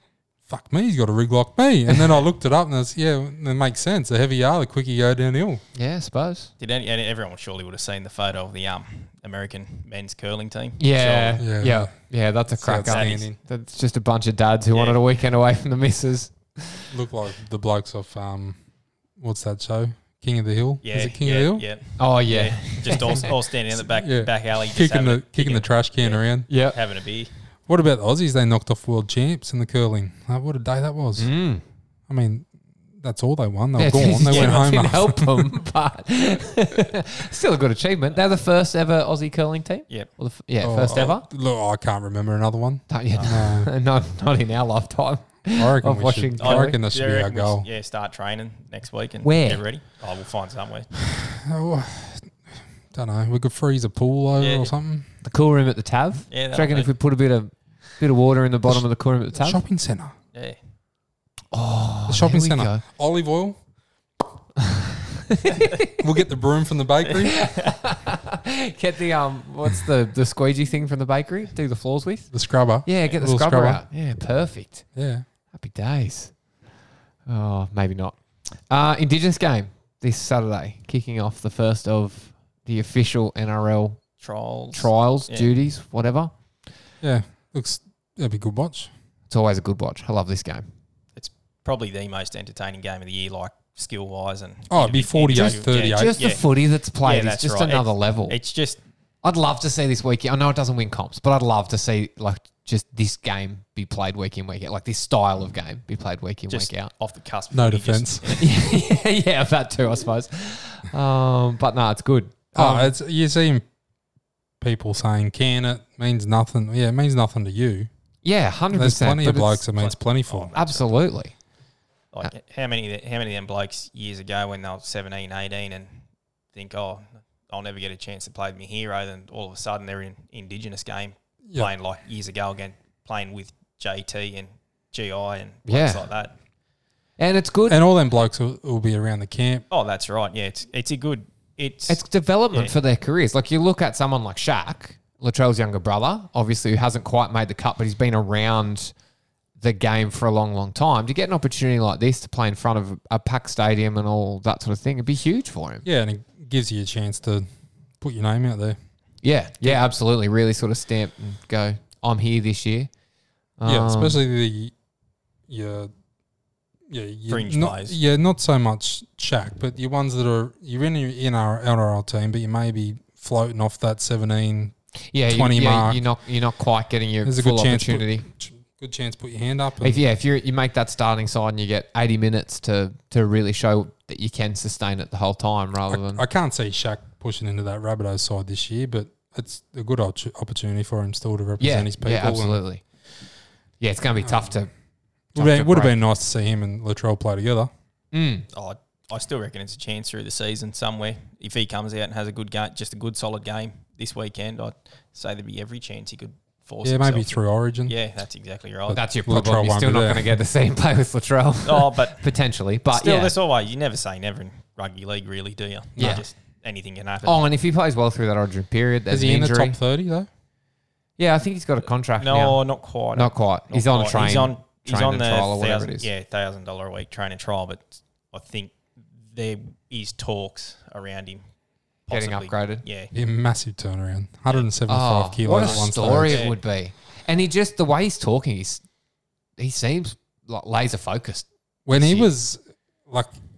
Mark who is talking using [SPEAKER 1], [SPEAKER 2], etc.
[SPEAKER 1] fuck me, he's got a rig like me. And then I looked it up and it's, yeah, it makes sense. The heavier you are, the quicker you go downhill.
[SPEAKER 2] Yeah, I suppose.
[SPEAKER 3] Did any, and everyone surely would have seen the photo of the um American men's curling team?
[SPEAKER 2] Yeah.
[SPEAKER 1] Surely.
[SPEAKER 2] Yeah.
[SPEAKER 1] Yeah.
[SPEAKER 2] Yeah. that's a crack up.
[SPEAKER 1] Outstanding.
[SPEAKER 2] That's just a bunch of dads who
[SPEAKER 3] Yeah.
[SPEAKER 2] wanted a weekend away from the missus.
[SPEAKER 1] Look like the blokes off, um, what's that show? King of the Hill?
[SPEAKER 3] Yeah.
[SPEAKER 1] Is it King
[SPEAKER 3] yeah,
[SPEAKER 1] of the Hill?
[SPEAKER 3] Yeah.
[SPEAKER 2] Oh, yeah.
[SPEAKER 3] Just all, all standing in the back
[SPEAKER 1] Yeah.
[SPEAKER 3] back alley, just
[SPEAKER 1] Kicking
[SPEAKER 3] having
[SPEAKER 1] the
[SPEAKER 3] a-
[SPEAKER 1] kicking, the trash can
[SPEAKER 3] yeah.
[SPEAKER 1] around.
[SPEAKER 2] Yeah.
[SPEAKER 3] having a beer.
[SPEAKER 1] What about the Aussies? They knocked off world champs in the curling. Like, what a day that was.
[SPEAKER 3] Mm-hmm.
[SPEAKER 2] Mm.
[SPEAKER 1] I mean, that's all they won. They
[SPEAKER 2] Yeah,
[SPEAKER 1] were gone. They
[SPEAKER 2] yeah,
[SPEAKER 1] went home.
[SPEAKER 2] Didn't
[SPEAKER 1] after.
[SPEAKER 2] help them, but still a good achievement. They're the first ever Aussie curling team.
[SPEAKER 3] Yep.
[SPEAKER 2] Or the f- yeah,
[SPEAKER 1] Oh,
[SPEAKER 2] first
[SPEAKER 1] oh,
[SPEAKER 2] ever.
[SPEAKER 1] Look, I can't remember another one.
[SPEAKER 2] Not yet.
[SPEAKER 1] No.
[SPEAKER 2] no, not in our lifetime.
[SPEAKER 1] I reckon
[SPEAKER 2] Of
[SPEAKER 1] we
[SPEAKER 2] watching
[SPEAKER 1] should. I
[SPEAKER 2] curling.
[SPEAKER 1] reckon that
[SPEAKER 3] Do
[SPEAKER 1] should
[SPEAKER 3] you
[SPEAKER 1] be our
[SPEAKER 3] reckon we
[SPEAKER 1] goal.
[SPEAKER 3] should- yeah, start training next week and
[SPEAKER 2] Where?
[SPEAKER 3] get ready. Oh, we'll find somewhere.
[SPEAKER 1] Oh, don't know. We could freeze a pool over
[SPEAKER 3] Yeah.
[SPEAKER 1] or something.
[SPEAKER 2] The cool room at the Tav.
[SPEAKER 3] Yeah,
[SPEAKER 2] Do you reckon
[SPEAKER 3] that'll
[SPEAKER 2] if we put a bit of bit of water in the bottom of the cool room at the Tav?
[SPEAKER 1] Shopping centre.
[SPEAKER 3] Yeah.
[SPEAKER 2] oh,
[SPEAKER 1] The shopping
[SPEAKER 2] there we
[SPEAKER 1] centre. Olive oil. we'll get the broom from the bakery.
[SPEAKER 2] go. Get the um, what's the the squeegee thing from the bakery? Do the floors with?
[SPEAKER 1] The scrubber.
[SPEAKER 2] Yeah, get the
[SPEAKER 1] Little
[SPEAKER 2] scrubber,
[SPEAKER 1] scrubber.
[SPEAKER 2] out. Yeah, perfect.
[SPEAKER 1] Yeah.
[SPEAKER 2] Happy days. Oh, maybe not. Uh, Indigenous game this Saturday, kicking off the first of the official NRL
[SPEAKER 3] Trials.
[SPEAKER 2] trials,
[SPEAKER 3] Yeah.
[SPEAKER 2] duties, whatever.
[SPEAKER 1] Yeah. Looks, that'd be a good watch.
[SPEAKER 2] It's always a good watch. I love this game.
[SPEAKER 3] Probably the most entertaining game of the year, like skill wise and
[SPEAKER 1] Oh, it'd be 48,
[SPEAKER 3] Yeah,
[SPEAKER 1] 38.
[SPEAKER 2] Just
[SPEAKER 3] yeah.
[SPEAKER 2] the footy that's
[SPEAKER 3] Yeah,
[SPEAKER 2] played is
[SPEAKER 3] that's
[SPEAKER 2] just
[SPEAKER 3] right.
[SPEAKER 2] another
[SPEAKER 3] It's-
[SPEAKER 2] level.
[SPEAKER 3] It's just
[SPEAKER 2] I'd love to see this weekend. I know it doesn't win comps, but I'd love to see like just this game be played week in week out, like this style of game be played week in
[SPEAKER 3] just
[SPEAKER 2] week out.
[SPEAKER 3] off the cusp.
[SPEAKER 1] No
[SPEAKER 3] footy, just-
[SPEAKER 1] defence.
[SPEAKER 2] yeah, yeah, that too, I suppose. Um, but no, it's good.
[SPEAKER 1] Oh,
[SPEAKER 2] Um,
[SPEAKER 1] it's you see people saying can it means nothing. Yeah, it means nothing to you.
[SPEAKER 2] yeah, hundred
[SPEAKER 1] There's
[SPEAKER 2] percent.
[SPEAKER 1] plenty of blokes that means plenty
[SPEAKER 2] oh,
[SPEAKER 1] for.
[SPEAKER 2] Absolutely.
[SPEAKER 3] Like how many of the- how many of them blokes years ago when they were 17, 18 and think, oh, I'll never get a chance to play with my hero, then all of a sudden they're in Indigenous game
[SPEAKER 1] Yeah.
[SPEAKER 3] playing like years ago again, playing with JT and GI and
[SPEAKER 2] Yeah.
[SPEAKER 3] blokes like that.
[SPEAKER 2] And it's good.
[SPEAKER 1] And all them blokes will, will be around the camp.
[SPEAKER 3] Oh, that's right. Yeah, it's it's a good. It's,
[SPEAKER 2] it's development
[SPEAKER 3] Yeah.
[SPEAKER 2] for their careers. Like you look at someone like Shaq, Latrell's younger brother, obviously who hasn't quite made the cut, but he's been around the game for a long, long time. To get an opportunity like this to play in front of a packed stadium and all that sort of thing, it'd be huge for him.
[SPEAKER 1] Yeah, and it gives you a chance to put your name out there.
[SPEAKER 2] Yeah, yeah, absolutely. Really sort of stamp and go, I'm here this year.
[SPEAKER 1] yeah,
[SPEAKER 2] Um,
[SPEAKER 1] especially the your yeah your,
[SPEAKER 3] Fringe
[SPEAKER 1] not,
[SPEAKER 3] players.
[SPEAKER 1] Yeah, not so much Shaq, but your ones that are you're in your in our NRL team, but you may be floating off that 17.
[SPEAKER 2] Um, yeah,
[SPEAKER 1] 20
[SPEAKER 2] you, yeah,
[SPEAKER 1] mark.
[SPEAKER 2] You're not, you're not quite getting your
[SPEAKER 1] There's a
[SPEAKER 2] full
[SPEAKER 1] good chance. Put,
[SPEAKER 2] opportunity.
[SPEAKER 1] good chance. Put your hand up.
[SPEAKER 2] If yeah, if you you make that starting side and you get 80 minutes to to really show that you can sustain it the whole time, rather than
[SPEAKER 1] I, I can't see Shaq pushing into that Rabbitoh side this year, but it's a good op- opportunity for him still to represent his people.
[SPEAKER 2] Yeah,
[SPEAKER 1] and
[SPEAKER 2] absolutely. Yeah, it's going to be tough to.
[SPEAKER 1] Would have,
[SPEAKER 2] Tough
[SPEAKER 1] been,
[SPEAKER 2] to
[SPEAKER 1] would have
[SPEAKER 2] break.
[SPEAKER 1] been nice to see him and Latrell play together.
[SPEAKER 2] Mm,
[SPEAKER 3] I I still reckon it's a chance through the season somewhere. If he comes out and has a good game, just a good solid game this weekend, I'd say there'd be every chance he could force.
[SPEAKER 1] yeah, maybe
[SPEAKER 3] himself.
[SPEAKER 1] through Origin.
[SPEAKER 3] Yeah, that's exactly
[SPEAKER 2] but
[SPEAKER 3] right.
[SPEAKER 2] that's your
[SPEAKER 1] Latrell
[SPEAKER 2] problem. You're
[SPEAKER 1] won't
[SPEAKER 2] still
[SPEAKER 1] be
[SPEAKER 2] not
[SPEAKER 1] there.
[SPEAKER 2] going to get the same play with Latrell.
[SPEAKER 3] oh, but
[SPEAKER 2] potentially, but
[SPEAKER 3] still,
[SPEAKER 2] Uh, yeah.
[SPEAKER 3] there's always you never say never in rugby league, really, do you?
[SPEAKER 2] Yeah.
[SPEAKER 3] just anything can happen.
[SPEAKER 2] oh, and if he plays well through that Origin period, there's
[SPEAKER 1] Is he
[SPEAKER 2] an
[SPEAKER 1] in the
[SPEAKER 2] injury.
[SPEAKER 1] top 30, though?
[SPEAKER 2] yeah, I think he's got a contract
[SPEAKER 3] no,
[SPEAKER 2] now.
[SPEAKER 3] not quite.
[SPEAKER 2] Not quite.
[SPEAKER 3] Not
[SPEAKER 2] he's on a
[SPEAKER 3] quite.
[SPEAKER 2] train.
[SPEAKER 3] He's on. He's
[SPEAKER 2] train
[SPEAKER 3] on
[SPEAKER 2] and
[SPEAKER 3] the
[SPEAKER 2] trial or whatever
[SPEAKER 3] thousand,
[SPEAKER 2] it is.
[SPEAKER 3] yeah thousand dollar a week train and trial, but I think there is talks around him
[SPEAKER 2] Getting
[SPEAKER 3] possibly-
[SPEAKER 2] upgraded.
[SPEAKER 3] Yeah,
[SPEAKER 1] Be a massive turnaround. 175
[SPEAKER 2] Oh,
[SPEAKER 1] kilos
[SPEAKER 2] what a
[SPEAKER 1] at one
[SPEAKER 2] story
[SPEAKER 1] stage.
[SPEAKER 2] it
[SPEAKER 3] Yeah.
[SPEAKER 2] would be. And he just the way he's talking, he's he seems like laser focused.
[SPEAKER 1] When he
[SPEAKER 2] Shit.
[SPEAKER 1] was like,